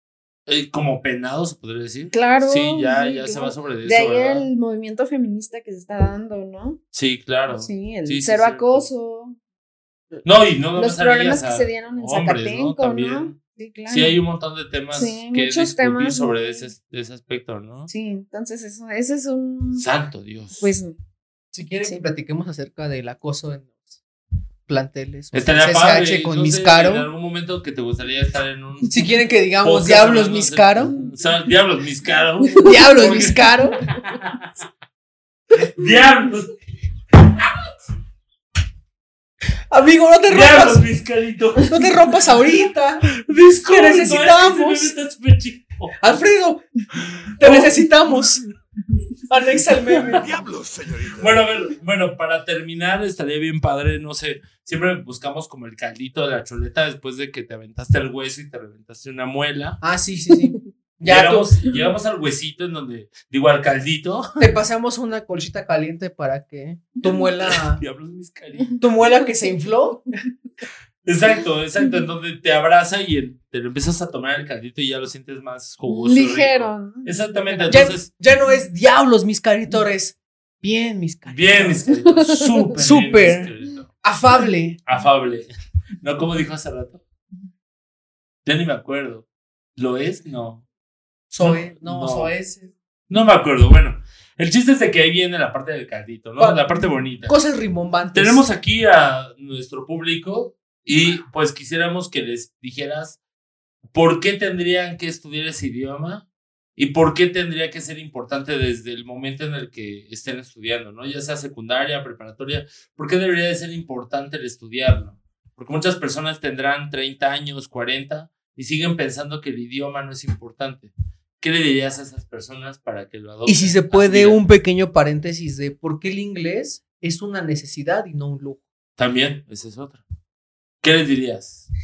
Eh, como penado, se podría decir. claro. Sí, ya, sí, ya se va sobre de De eso, ahí ¿verdad? el movimiento feminista que se está dando, ¿no? Sí, claro. Sí, el Sí, cero acoso, No, y no los problemas que se dieron en hombres, Zacatenco, ¿no? También. Sí, claro. Sí, hay un montón de temas Sí, que muchos discutir temas sobre ese, ese aspecto, ¿no? Sí, entonces eso, ese es un... Santo Dios. Pues Si quieren Sí. que platiquemos acerca del acoso en planteles. Estaría padre. con no mis sé, caro. En algún momento que te gustaría estar en un. Si quieren que digamos diablos hablando mis de- diablos mis caro. Diablos Porque- mis caro. diablos, Amigo, no te diablos rompas. carito. No te rompas ahorita. Disculpa, Te necesitamos. Alfredo, te necesitamos. Anexa el meme. Diablos, señorita. Bueno, a ver, bueno, para terminar, estaría bien padre, no sé, siempre buscamos como el caldito de la chuleta después de que te aventaste el hueso y te reventaste una muela. Ah, sí, sí, sí. Ya tú, llegamos, llegamos al huesito en donde, digo, al caldito. te pasamos una colchita caliente para que tu muela, Diablos mis caritos. tu muela que se infló, Exacto, exacto, en donde te abraza y el- te lo empiezas a tomar el caldito y ya lo sientes más jugoso. rico. ligero. Exactamente, Ya, entonces, ya no es diablos mis caritores. Bien, mis caritos. bien, mis caritos. Súper. Súper. Afable. Afable. ¿No? como dijo hace rato? Ya ni me acuerdo. ¿Lo es? No. Soy. No, No. soy ese. No me acuerdo. Bueno, el chiste es de que ahí viene la parte del caldito, ¿no? Pa- La parte bonita. Cosas rimbombantes. Tenemos aquí a nuestro público y pues quisiéramos que les dijeras por qué tendrían que estudiar ese idioma y por qué tendría que ser importante desde el momento en el que estén estudiando, ¿no? Ya sea secundaria, preparatoria, ¿por qué debería de ser importante el estudiarlo? Porque muchas personas tendrán 30 años, 40 y siguen pensando que el idioma no es importante. ¿Qué le dirías a esas personas para que lo adopten? Y si se puede, un pequeño paréntesis de por qué el inglés es una necesidad y no un lujo. También, esa es otra. ¿Qué les dirías?